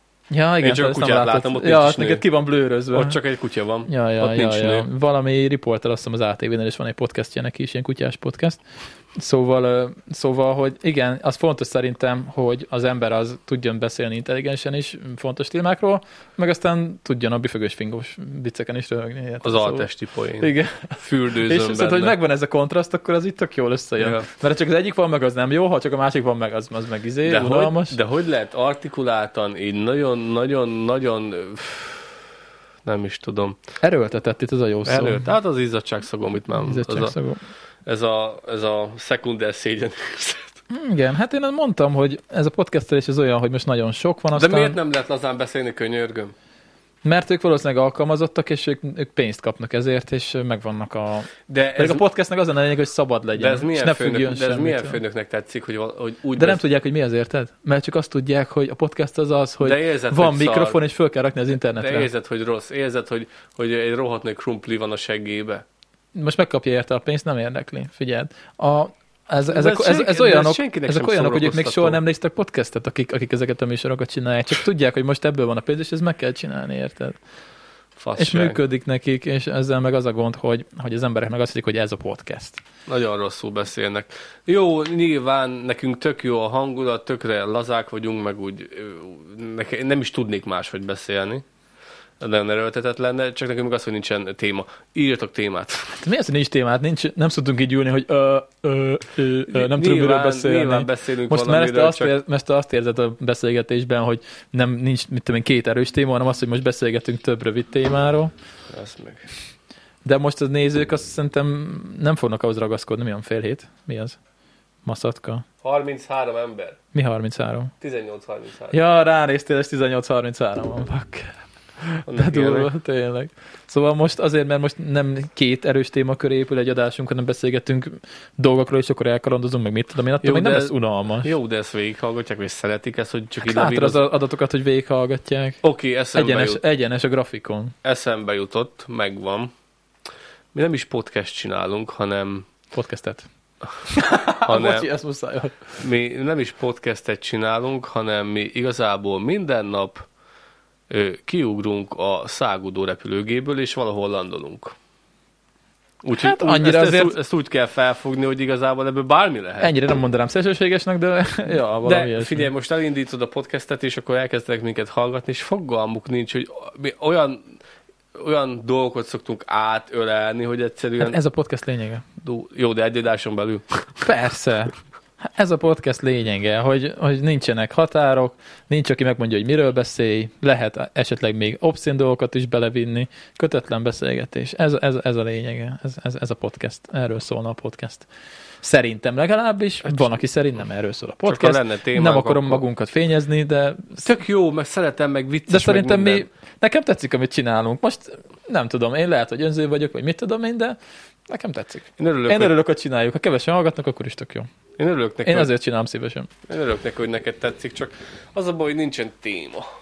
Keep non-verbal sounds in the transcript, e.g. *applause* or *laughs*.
Ja, igen, Én csak a kutyát látom, ott ja, nincs neked ki van blőrözve. Ott csak egy kutya van. Ja, ja, ott ja, nincs ja. nő. Valami riporter, azt hiszem az ATV-nél is van egy podcastja neki is, ilyen kutyás podcast. Szóval, szóval, hogy igen, az fontos szerintem, hogy az ember az tudjon beszélni intelligensen is fontos témákról, meg aztán tudjon a bifögös fingós vicceken is röhögni. érted? Az Szóval- altesti poén. Igen. Fürdőzöm És szóval, hogy megvan ez a kontraszt, akkor az itt tök jól összejön. Ja. Mert csak az egyik van meg, az nem jó, ha csak a másik van meg, az, az meg izé, de, unalmas. hogy, de hogy lehet artikuláltan, így nagyon-nagyon-nagyon nem is tudom. Erőltetett itt az a jó szó. Erő. Tehát az izzadságszagom itt már. Az a. ez, a, ez a szekunder szégyen. Igen, hát én mondtam, hogy ez a podcastelés az olyan, hogy most nagyon sok van, De aztán, miért nem lehet lazán beszélni, könyörgöm? mert ők valószínűleg alkalmazottak, és ők, ők pénzt kapnak ezért, és megvannak a... De ez, a podcastnak az a lényeg, hogy szabad legyen, de ez és milyen, ne főnök, függjön de ez milyen főnöknek tetszik, hogy, hogy úgy De nem tudják, hogy mi az érted? Mert csak azt tudják, hogy a podcast az az, hogy De érzed, van hogy mikrofon, szar. és föl kell rakni az De internetre. érzed, hogy rossz. Érzed, hogy, hogy egy rohadt nagy krumpli van a seggébe. Most megkapja érte a pénzt, nem érdekli. Figyeld. A, ez, ez ezek, ez, senki- ez, ez olyanok, senkinek ezek olyanok, hogy ők még soha nem néztek podcastet, akik, akik ezeket a műsorokat csinálják. Csak tudják, hogy most ebből van a pénz, és ez meg kell csinálni, érted? Fasság. És működik nekik, és ezzel meg az a gond, hogy, hogy az emberek meg azt hiszik, hogy ez a podcast. Nagyon rosszul beszélnek. Jó, nyilván nekünk tök jó a hangulat, tökre lazák vagyunk, meg úgy ö, neke, nem is tudnék máshogy beszélni. Nagyon erőltetett lenne, csak nekünk meg az, hogy nincsen téma. Írjatok témát. Hát mi az, hogy nincs témát? Nincs, nem szoktunk így ülni, hogy ö, ö, ö, ö, nem tudom, miről beszélni. nyilván beszélünk Most mert valamiről, azt, csak ér, te azt érzed a beszélgetésben, hogy nem nincs mit tudom én, két erős téma, hanem az, hogy most beszélgetünk több rövid témáról. Ezt meg. De most az nézők azt szerintem nem fognak ahhoz ragaszkodni. Mi van fél hét? Mi az? Maszatka. 33 ember. Mi 33? 18-33. Ja, ránéztél, és 18-33 van. Fuck. De durva, tényleg. Szóval most azért, mert most nem két erős témakör épül egy adásunk, hanem beszélgetünk dolgokról, és akkor elkalandozunk, meg mit tudom én, attól Jó, még nem lesz unalmas. Jó, de ezt végighallgatják, és szeretik ezt, hogy csak Hát így látod az adatokat, hogy végighallgatják. Oké, eszembe, Egyenes, jut, egyenes a grafikon. eszembe jutott, megvan. Mi nem is podcast csinálunk, hanem, Podcastet. *laughs* hanem Bocsi, ezt muszáj. mi nem is podcastet csinálunk, hanem mi igazából minden nap kiugrunk a szágudó repülőgéből, és valahol landolunk. Úgyhogy Hát annyira ezt, azért- ezt, ezt, úgy kell felfogni, hogy igazából ebből bármi lehet. Ennyire nem mondanám szélsőségesnek, de *laughs* ja, valami De ilyesmi. figyelj, most elindítod a podcastet, és akkor elkezdenek minket hallgatni, és fogalmuk nincs, hogy mi olyan, olyan dolgokat szoktunk átölelni, hogy egyszerűen... Hát ez a podcast lényege. Jó, de egy adáson belül. Persze. Ez a podcast lényege, hogy, hogy nincsenek határok, nincs, aki megmondja, hogy miről beszélj, lehet esetleg még obszín dolgokat is belevinni, kötetlen beszélgetés. Ez, ez, ez a lényege, ez, ez, ez a podcast, erről szólna a podcast. Szerintem legalábbis, van, aki szerint nem erről szól a podcast. lenne témánk, Nem akarom akkor- magunkat fényezni, de, Tök jó, meg szeretem, meg vicces, de szerintem meg mi, nekem tetszik, amit csinálunk. Most nem tudom, én lehet, hogy önző vagyok, vagy mit tudom én, de nekem tetszik. Én örülök, Én hogy, örülök, hogy csináljuk. Ha kevesen hallgatnak, akkor is tök jó. Én örülök neki, Én hogy, azért csinálom szívesen. én örülök neki, hogy neked tetszik, csak az a baj, hogy nincsen téma.